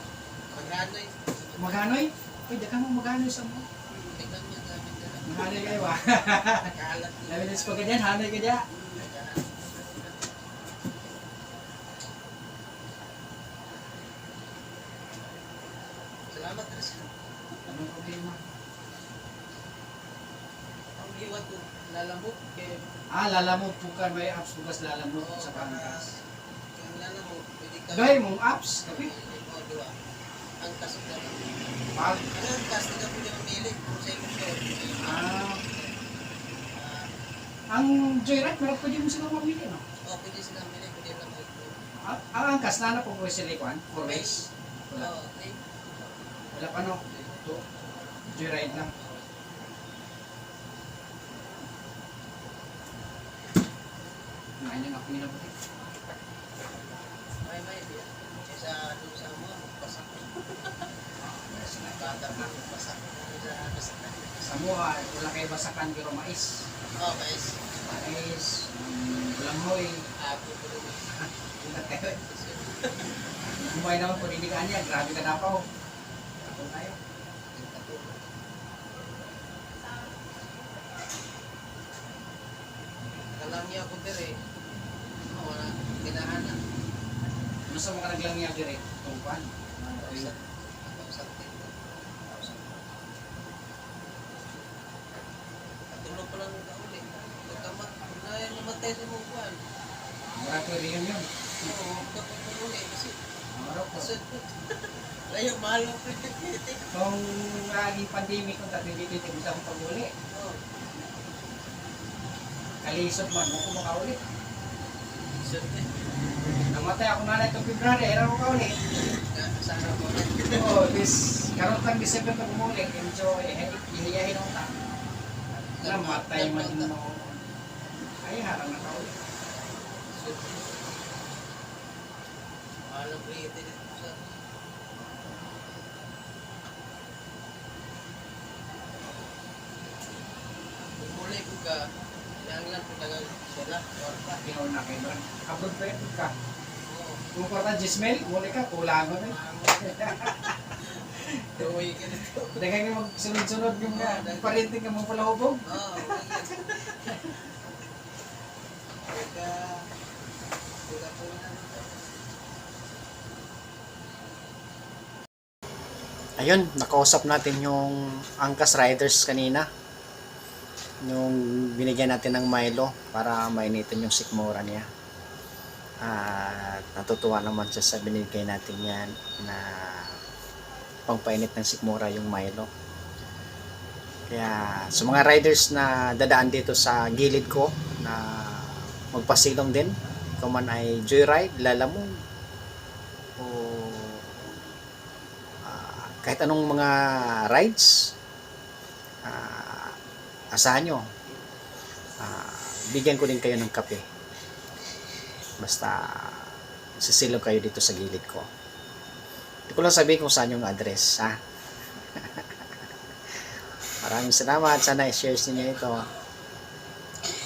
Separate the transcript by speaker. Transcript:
Speaker 1: Maghanoy.
Speaker 2: Maganoy? Uy, daka mo maganoy sa mo.
Speaker 1: Na.
Speaker 2: Mahaloy kayo ah. Labi pa ganyan, hanoy ka dyan.
Speaker 1: Salamat sir.
Speaker 2: Anong problema?
Speaker 1: Ang iwan ko lalamok kay
Speaker 2: Ah, lalamog po ka. May apps bukas lalamog sa pangkas.
Speaker 1: Ang lalamok, pwede ka.
Speaker 2: Gaya mong apps, kapi.
Speaker 1: O, diwa. Ang kasok na lang.
Speaker 2: Pag,
Speaker 1: Ang kas, hindi ka pwede mamili kung sa iyong store.
Speaker 2: ah,
Speaker 1: Ah,
Speaker 2: ang joyride, meron pwede mo silang mamili, no?
Speaker 1: o, pwede sila mamili, pwede lang mag
Speaker 2: Ah, ang angkas na na po ko sila ikuan, for race. Wala.
Speaker 1: Oo, okay.
Speaker 2: Wala pa, no? Ito, joyride lang. Ngayon yung ako nila puti.
Speaker 1: May may diya. Sa doon sa mo, basak. Sa basak na.
Speaker 2: Sa mua, wala kayo basakan pero mais.
Speaker 1: Oh, guys.
Speaker 2: Mais, um, bulamhoy,
Speaker 1: Ako ko rin.
Speaker 2: Ingat kayo. Kumay naman po, hindi ka niya. Grabe ka na po. Ako tayo.
Speaker 1: Kalang niya ako dire. Wala, ginahan na.
Speaker 2: Gusto mo ka naglang niya dire?
Speaker 1: Din. Katulog pa lang ng kauli. Pagkamat, na yan namatay sa mong buwan.
Speaker 2: Mura ko rin yun.
Speaker 1: Oo, kapag uli kasi
Speaker 2: Mura ko.
Speaker 1: kasod ko. Ayaw, mahal ang printitik.
Speaker 2: Kung naging pandemic kung dito, hindi mo pag-uli.
Speaker 1: Oo.
Speaker 2: Kalisod man, mo ko makauli.
Speaker 1: Kasod din.
Speaker 2: Namatay ako na itong February, era ko kauli.
Speaker 1: Sana ko.
Speaker 2: Oo, this, karoon tang December na kumuli. Enjoy, ihiyahin ako ta. Namatay man din ako. Ay, harang na kauli.
Speaker 1: Kasod din. Mahal ang printitik. Sa Kung uli ko ka,
Speaker 2: Pinaw na kayo. Abroad pa ka. Kung kwarta Jismel, muli ka, kulangon eh.
Speaker 1: Mahal mo. Uwi ka
Speaker 2: nga magsunod-sunod yung nga, parinting ka mong palahubog.
Speaker 1: Oo, ka. Teka. Teka po na.
Speaker 3: Ayun, nakausap natin yung Angkas Riders kanina. Yung binigyan natin ng Milo para mainitin yung sikmura niya. At natutuwa naman siya sa binigay natin yan na pangpainit ng sikmura yung Milo. Kaya sa mga riders na dadaan dito sa gilid ko na magpasilong din, ikaw man ay joyride, lalamog, o ah, kahit anong mga rides, ah, asahan nyo, ah, bigyan ko din kayo ng kape. Basta sisilong kayo dito sa gilid ko. Hindi ko lang sabihin kung saan yung address, ha? Maraming salamat. Sana i-share ninyo ito.